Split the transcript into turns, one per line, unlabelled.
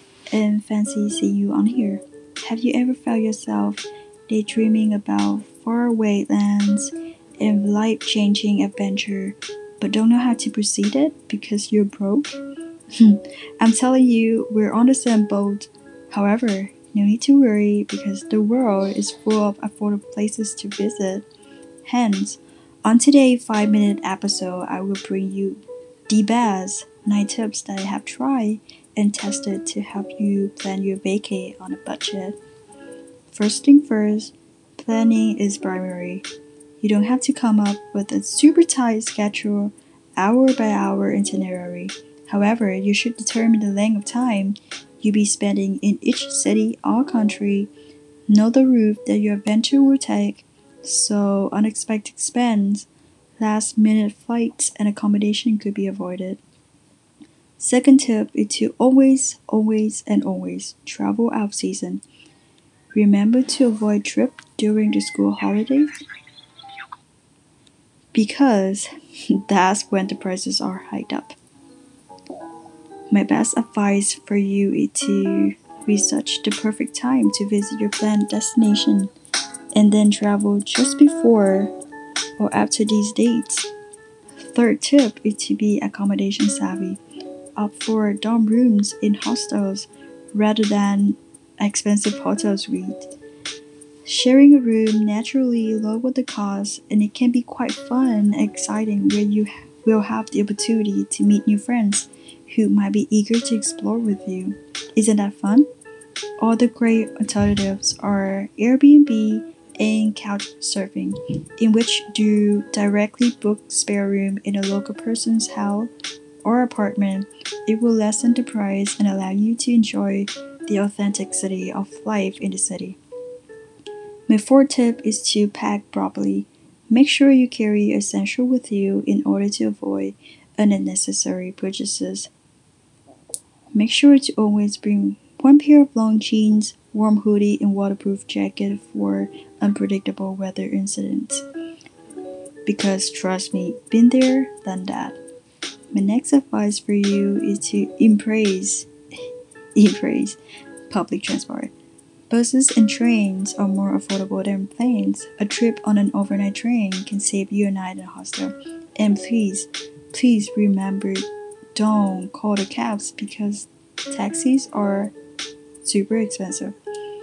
and fancy seeing you on here. Have you ever found yourself daydreaming about faraway lands and life-changing adventure, but don't know how to proceed it because you're broke? I'm telling you, we're on the same boat. However, no need to worry because the world is full of affordable places to visit. Hence, on today's 5 minute episode, I will bring you the best 9 tips that I have tried and tested to help you plan your vacay on a budget. First thing first, planning is primary. You don't have to come up with a super tight schedule, hour by hour itinerary. However, you should determine the length of time you'll be spending in each city or country, know the route that your adventure will take, so unexpected expense, last minute flights, and accommodation could be avoided. Second tip is to always, always, and always travel out season. Remember to avoid trip during the school holidays because that's when the prices are hiked up. My best advice for you is to research the perfect time to visit your planned destination and then travel just before or after these dates. Third tip is to be accommodation savvy. Opt for dorm rooms in hostels rather than expensive hotel. Sharing a room naturally lowers the cost and it can be quite fun and exciting where you will have the opportunity to meet new friends who might be eager to explore with you. Isn't that fun? All the great alternatives are Airbnb and couch surfing, in which you directly book spare room in a local person's house or apartment. It will lessen the price and allow you to enjoy the authenticity of life in the city. My fourth tip is to pack properly. Make sure you carry essential with you in order to avoid unnecessary purchases. Make sure to always bring one pair of long jeans, warm hoodie, and waterproof jacket for unpredictable weather incidents. Because trust me, been there, done that. My next advice for you is to embrace, embrace public transport. Buses and trains are more affordable than planes. A trip on an overnight train can save you a night in a hostel. And please, please remember don't call the cabs because taxis are super expensive.